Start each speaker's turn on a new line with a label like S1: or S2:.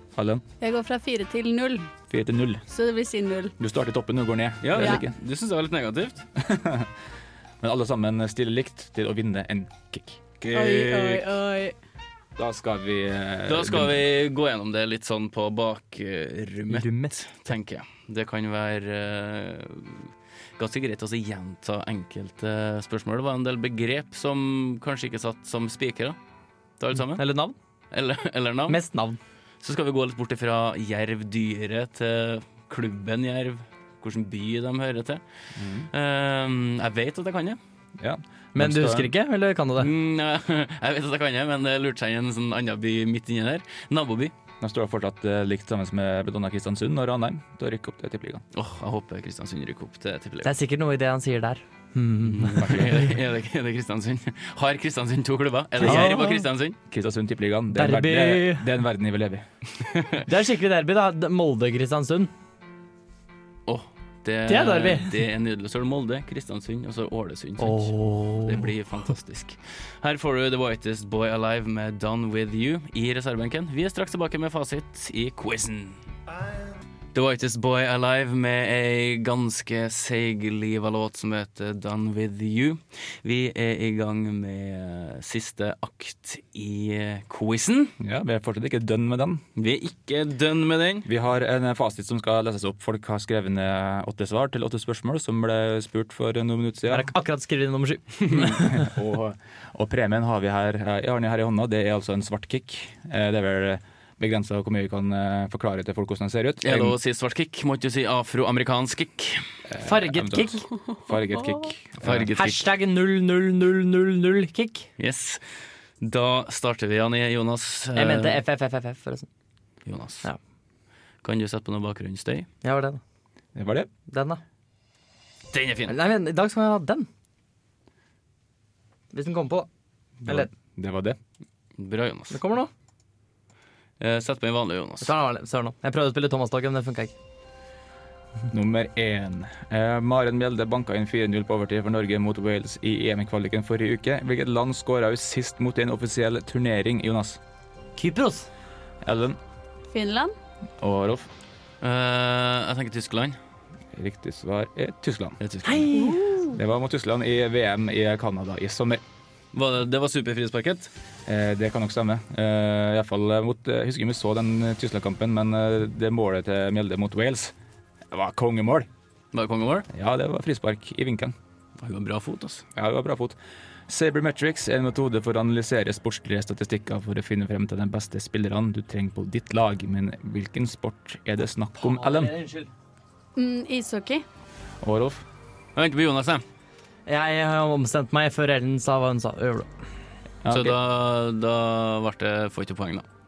S1: Hallen?
S2: Jeg går fra fire til null,
S1: Fire til null.
S2: så det blir si null.
S1: Du starter i toppen og går ned.
S3: Ja,
S1: Det er
S2: ja.
S1: ikke-
S3: Du syns det var litt negativt?
S1: Men alle sammen stiller likt til å vinne en kick.
S2: Oi, oi, oi.
S1: Da skal vi eh,
S3: Da skal
S1: begynne.
S3: vi gå gjennom det litt sånn på bakrommet, tenker jeg. Det kan være eh, ganske greit å så gjenta enkelte spørsmål. Det var en del begrep som kanskje ikke satt som spikere, til alle sammen.
S4: Eller navn?
S3: Eller, eller navn.
S4: Mest navn.
S3: Så skal vi gå litt bort ifra jervdyret til klubben Jerv. Hvilken by de hører til. Eh, jeg vet at jeg kan det.
S1: Ja.
S4: Men du
S1: skal-
S4: husker ikke, eller kan du det?
S3: Mm, jeg vet at jeg kan det, men det lurte seg i en sånn annen by midt inni der. Naboby.
S1: De står fortsatt eh, likt sammen med Bedonna Kristiansund og Ranheim. Da rykker opp til Tippeligaen.
S3: Åh, jeg håper Kristiansund rykker opp til
S4: Det
S3: tippeligaen.
S4: er sikkert noe i det han sier der.
S3: er, det- er, det- er det Kristiansund? Har Kristiansund to klubber? Er det
S4: Ja.
S3: Jerv og Kristiansund?
S1: Kristiansund Tippeligaen. Det, er en
S4: Derby!
S1: verden- det er en verden vi lever i.
S4: Det er skikkelig derby, da. Molde-Kristiansund.
S3: Åh, det,
S4: Det er derby.
S3: Det er nydelig. Så er det Molde, Kristiansund og så Ålesund. sant?
S4: Oh.
S3: Det blir fantastisk. Her får du The Whitest Boy Alive med Done With You i reservebenken. Vi er straks tilbake med fasit i quizen. The Whitest Boy Alive med ei ganske seigliva låt som heter Done With You. Vi er i gang med siste akt i quizen.
S1: Ja, Vi er fortsatt ikke dønn med den.
S3: Vi er ikke dønn med den.
S1: Vi har en fasit som skal leses opp. Folk har skrevet ned åtte svar til åtte spørsmål som ble spurt for noen minutter
S4: Jeg har
S1: siden.
S4: ak- akkurat skrevet inn nummer sju.
S1: Og, og premien har vi her. eh, Jeg har den her i hånda. Det er altså en svart kick. Eh, Det er vel begrensa hvor mye vi kan eh, forklare til folk hvordan den ser ut.
S3: Er det lov å si svart kick? Måtte jo si afroamerikansk kick.
S4: Eh, Farget kick.
S1: Farget kick.
S3: Farget kick.
S4: Hashtag 00000kick.
S3: Yes. Da starter vi, Janni. Jonas.
S4: Jeg mente
S3: eh,
S4: FFFFF, forresten.
S3: Jonas.
S4: Ja.
S3: Kan du sette på noe bakgrunnsstøy?
S4: Ja, var det da.
S1: Det var det.
S4: Den, da.
S3: Den er fin.
S4: Nei, men i dag skal jeg ha den. Hvis den kommer på.
S1: Det
S4: Eller
S1: var det. Var det.
S3: Bra, Jonas.
S4: Det kommer nå.
S3: Eh, Sett på en vanlig Jonas.
S4: Jeg tar den vanlig. Sør nå. Jeg prøvde å spille Thomas Dogge, men det funka ikke.
S1: Nummer én. Eh, Maren Mjelde banka inn 4-0 på overtid for Norge mot Wales i EM-kvaliken forrige uke. Hvilket land skåra hun sist mot en offisiell turnering, Jonas?
S4: Kypros.
S1: Ellen
S2: Finland?
S1: og Rolf.
S3: Eh, jeg tenker Tyskland.
S1: Riktig svar er Tyskland.
S3: Det, er Tyskland.
S1: Det var mot Tyskland i VM i Canada i sommer.
S3: Var det, det var superfrisparket.
S1: Eh, Det kan nok stemme. Eh, i hvert fall mot, jeg husker ikke om vi så den Tyskland-kampen, men eh, det målet til Mjelde mot Wales det var kongemål.
S3: Var det kongemål?
S1: Ja, det var frispark i vinkelen.
S3: Hun har bra fot, altså.
S1: Ja, det var bra fot. Sabermetrics er en metode for å analysere sportslige statistikker for å finne frem til de beste spillerne du trenger på ditt lag. Men hvilken sport er det snakk om, Ellen?
S2: Mm, ishockey.
S1: Og Rolf?
S3: Jeg venter på Jonas, jeg.
S4: Jeg eh, omstemte meg før Ellen sa hva hun sa. Øvla.
S1: Ja,
S3: Så
S1: ok.
S3: da, da ble det Får ikke poeng, da.